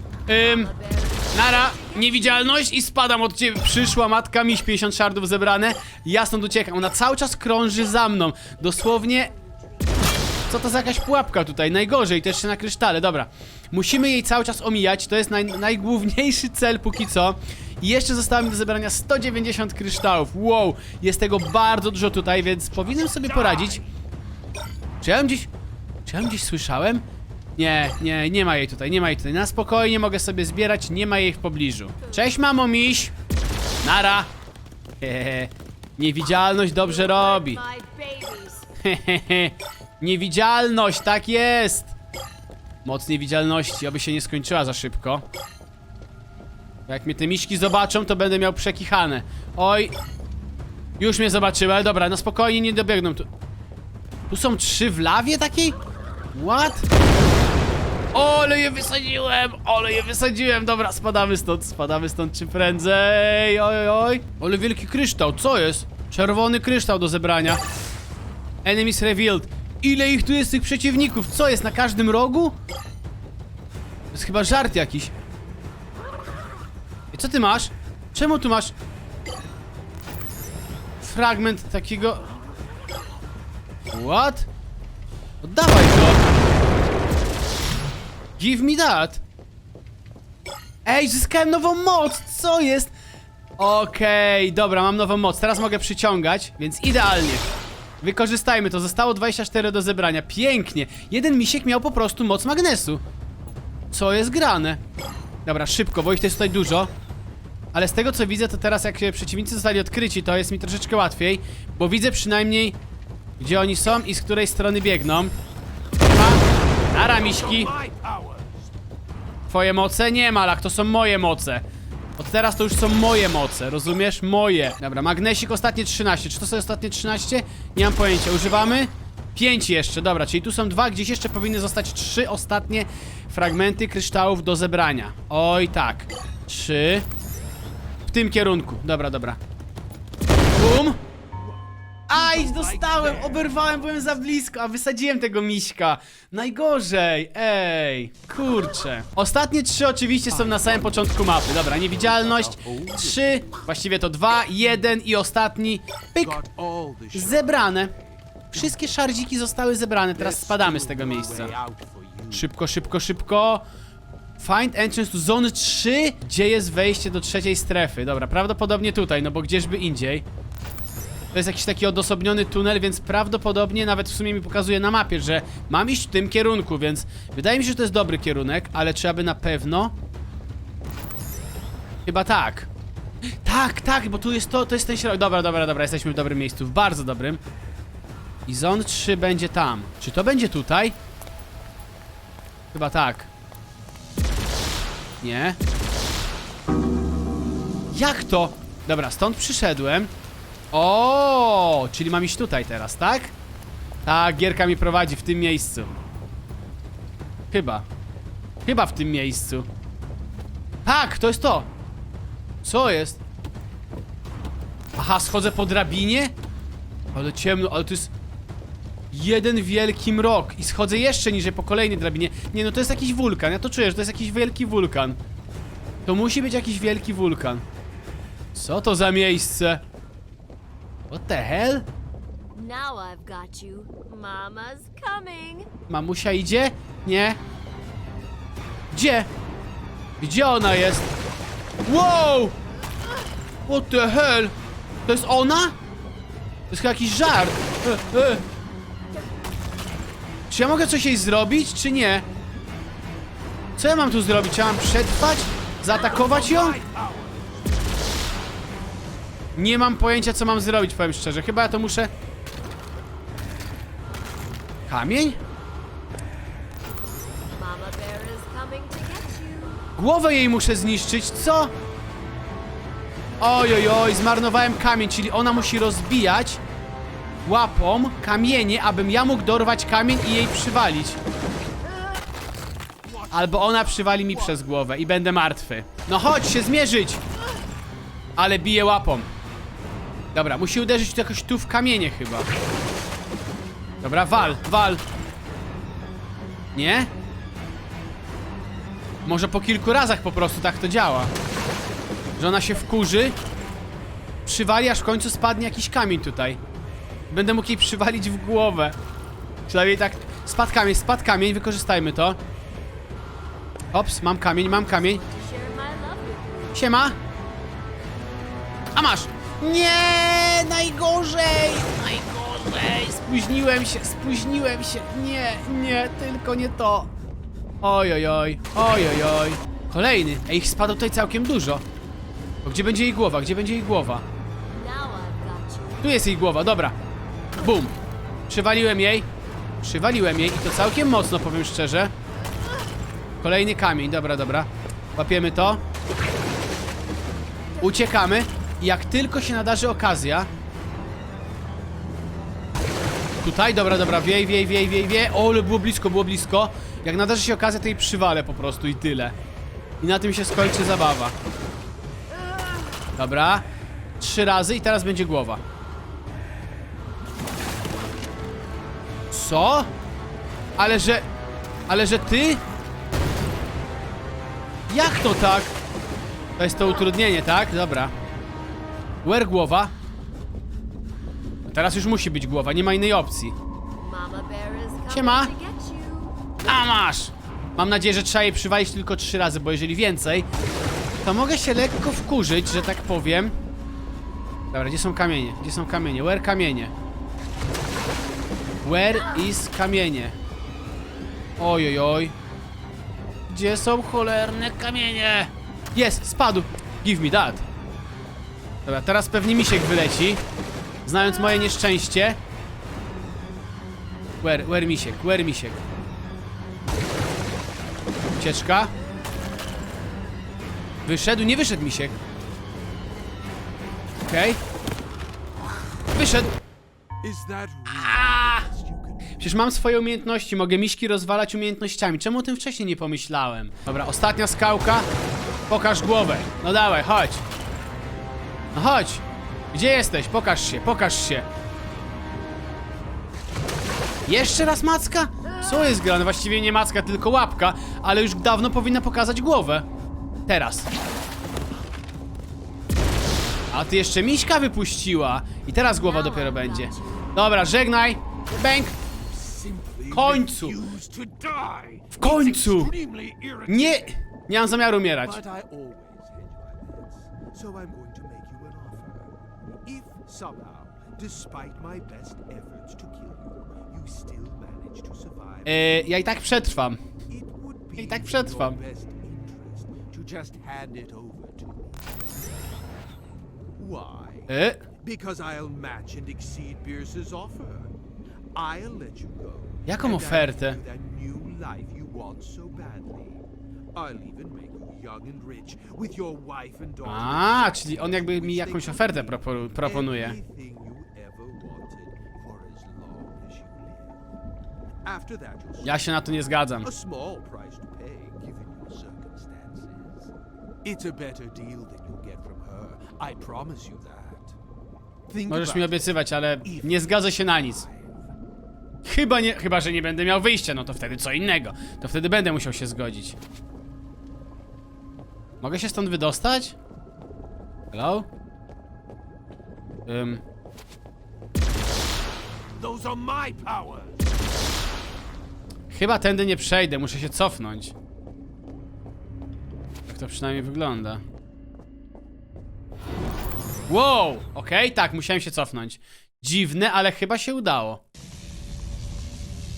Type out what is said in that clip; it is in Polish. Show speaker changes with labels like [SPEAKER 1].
[SPEAKER 1] Ym, nara, niewidzialność i spadam od ciebie. Przyszła matka miś, 50 szardów zebrane. Ja stąd uciekam. Ona cały czas krąży za mną. Dosłownie co to za jakaś pułapka tutaj? Najgorzej, to jeszcze na krysztale, dobra. Musimy jej cały czas omijać, to jest naj, najgłówniejszy cel póki co. I jeszcze zostało mi do zebrania 190 kryształów. Wow, jest tego bardzo dużo tutaj, więc powinienem sobie poradzić. Czy ja ją gdzieś... Czy ja ją gdzieś słyszałem? Nie, nie, nie ma jej tutaj, nie ma jej tutaj. Na spokojnie mogę sobie zbierać, nie ma jej w pobliżu. Cześć mamo miś! Nara! Hehehe. Niewidzialność dobrze robi. Hehehe. Niewidzialność, tak jest! Moc niewidzialności, aby się nie skończyła za szybko. Jak mnie te miśki zobaczą, to będę miał przekichane. Oj! Już mnie zobaczyły, ale dobra, no spokojnie, nie dobiegną tu. Tu są trzy w lawie takiej? What? Ole je wysadziłem! Ole je wysadziłem! Dobra, spadamy stąd, spadamy stąd czym prędzej! Oj, oj! Ale wielki kryształ, co jest? Czerwony kryształ do zebrania. Enemies revealed. Ile ich tu jest tych przeciwników? Co jest na każdym rogu? To jest chyba żart jakiś. I co ty masz? Czemu tu masz fragment takiego What? Oddawaj go! Give me that! Ej, zyskałem nową moc! Co jest? Okej, dobra, mam nową moc. Teraz mogę przyciągać, więc idealnie. Wykorzystajmy to. Zostało 24 do zebrania. Pięknie. Jeden misiek miał po prostu moc magnesu. Co jest grane? Dobra, szybko, bo ich jest tutaj dużo. Ale z tego co widzę, to teraz jak przeciwnicy zostali odkryci, to jest mi troszeczkę łatwiej, bo widzę przynajmniej, gdzie oni są i z której strony biegną. A, Nara, miśki. Twoje moce? Nie, Malak, to są moje moce. Od teraz to już są moje moce, rozumiesz? Moje. Dobra, magnesik ostatnie 13. Czy to są ostatnie 13? Nie mam pojęcia. Używamy? 5 jeszcze, dobra, czyli tu są dwa, gdzieś jeszcze powinny zostać trzy ostatnie fragmenty kryształów do zebrania. Oj tak. Trzy. W tym kierunku. Dobra, dobra. Bum. Aj, dostałem, oberwałem, byłem za blisko, a wysadziłem tego miśka. Najgorzej, ej, kurczę. Ostatnie trzy oczywiście są na samym początku mapy. Dobra, niewidzialność, trzy, właściwie to dwa, jeden i ostatni. Pyk, zebrane. Wszystkie szardziki zostały zebrane, teraz spadamy z tego miejsca. Szybko, szybko, szybko. Find entrance to zone 3, gdzie jest wejście do trzeciej strefy. Dobra, prawdopodobnie tutaj, no bo gdzieżby indziej. To jest jakiś taki odosobniony tunel, więc prawdopodobnie nawet w sumie mi pokazuje na mapie, że mam iść w tym kierunku, więc wydaje mi się, że to jest dobry kierunek, ale czy aby na pewno? Chyba tak. Tak, tak, bo tu jest to, to jest ten środek. Dobra, dobra, dobra, jesteśmy w dobrym miejscu, w bardzo dobrym. I zone 3 będzie tam. Czy to będzie tutaj? Chyba tak. Nie. Jak to? Dobra, stąd przyszedłem. O, czyli mam iść tutaj teraz, tak? Tak, gierka mi prowadzi w tym miejscu. Chyba. Chyba w tym miejscu. Tak, to jest to. Co jest? Aha, schodzę po drabinie? Ale ciemno, ale to jest jeden wielki mrok i schodzę jeszcze niżej po kolejnej drabinie. Nie, no to jest jakiś wulkan, ja to czuję, że to jest jakiś wielki wulkan. To musi być jakiś wielki wulkan. Co to za miejsce? What the hell?
[SPEAKER 2] Now I've got you. Mama's coming.
[SPEAKER 1] Mamusia idzie? Nie. Gdzie? Gdzie ona jest? Wow! What the hell? To jest ona? To jest chyba jakiś żart. E, e. Czy ja mogę coś jej zrobić, czy nie? Co ja mam tu zrobić? Ja mam przetrwać? Zaatakować ją? Nie mam pojęcia, co mam zrobić, powiem szczerze. Chyba ja to muszę... Kamień? Głowę jej muszę zniszczyć, co? Oj, oj, oj, zmarnowałem kamień, czyli ona musi rozbijać łapą kamienie, abym ja mógł dorwać kamień i jej przywalić. Albo ona przywali mi przez głowę i będę martwy. No chodź się zmierzyć! Ale bije łapą. Dobra, musi uderzyć tu jakoś tu w kamienie chyba. Dobra, wal, wal. Nie? Może po kilku razach po prostu tak to działa. Że ona się wkurzy, przywali, aż w końcu spadnie jakiś kamień tutaj. Będę mógł jej przywalić w głowę. Przynajmniej tak. Spadł kamień, spadł kamień, wykorzystajmy to. Ops, mam kamień, mam kamień. Siema. A masz. Nie, najgorzej, najgorzej. Spóźniłem się, spóźniłem się. Nie, nie, tylko nie to. Oj, oj, oj, oj, oj, oj. Kolejny. Ej, ich spadło tutaj całkiem dużo. Bo gdzie będzie jej głowa? Gdzie będzie jej głowa? Tu jest jej głowa, dobra. Bum. Przywaliłem jej. Przywaliłem jej i to całkiem mocno, powiem szczerze. Kolejny kamień, dobra, dobra. Łapiemy to. Uciekamy. Jak tylko się nadarzy okazja... Tutaj, dobra, dobra, wiej, wiej, wiej, wiej, wiej. O, ale było blisko, było blisko. Jak nadarzy się okazja, to jej przywalę po prostu i tyle. I na tym się skończy zabawa. Dobra. Trzy razy i teraz będzie głowa. Co? Ale że... Ale że ty? Jak to tak? To jest to utrudnienie, tak? Dobra. Where głowa? Teraz już musi być głowa, nie ma innej opcji. Siema. A masz! Mam nadzieję, że trzeba jej przywalić tylko trzy razy, bo jeżeli więcej, to mogę się lekko wkurzyć, że tak powiem. Dobra, gdzie są kamienie? Gdzie są kamienie? Where kamienie? Where is kamienie? Oj, oj, oj. Gdzie są cholerne kamienie? Jest, spadł. Give me that. Dobra, teraz pewnie misiek wyleci. Znając moje nieszczęście. Where, where misiek, where misiek? Ucieczka. Wyszedł, nie wyszedł misiek. Okej. Wyszedł.
[SPEAKER 3] You can do?
[SPEAKER 1] Przecież mam swoje umiejętności, mogę miśki rozwalać umiejętnościami. Czemu o tym wcześniej nie pomyślałem? Dobra, ostatnia skałka. Pokaż głowę. No dawaj, chodź. No chodź. Gdzie jesteś? Pokaż się, pokaż się. Jeszcze raz macka? Co jest grane? Właściwie nie macka, tylko łapka, ale już dawno powinna pokazać głowę. Teraz. A ty jeszcze miśka wypuściła. I teraz głowa dopiero będzie. Dobra, żegnaj. Bęk.
[SPEAKER 3] Simply
[SPEAKER 1] końcu. W końcu. Nie! Mam zamiaru umierać.
[SPEAKER 3] Somehow, despite my best efforts to kill you, you still manage to survive,
[SPEAKER 1] E, ja i tak przetrwam.
[SPEAKER 3] it would be
[SPEAKER 1] I tak przetrwam.
[SPEAKER 3] your best interest to just hand it over to me. Why?
[SPEAKER 1] E,
[SPEAKER 3] Because I'll match and exceed Pierce's offer. I'll let you go.
[SPEAKER 1] Jaką
[SPEAKER 3] and I'll
[SPEAKER 1] ofertę?
[SPEAKER 3] give you that new life you want so badly.
[SPEAKER 1] A, czyli on jakby mi jakąś ofertę propo- proponuje. Ja się na to nie zgadzam. Możesz mi obiecywać, ale nie zgadzę się na nic. Chyba nie, chyba że nie będę miał wyjścia, no to wtedy co innego. To wtedy będę musiał się zgodzić. Mogę się stąd wydostać? Hello? Ym,
[SPEAKER 3] Those are my powers.
[SPEAKER 1] chyba tędy nie przejdę, muszę się cofnąć. Tak to przynajmniej wygląda. Wow! Okej, tak, musiałem się cofnąć. Dziwne, ale chyba się udało.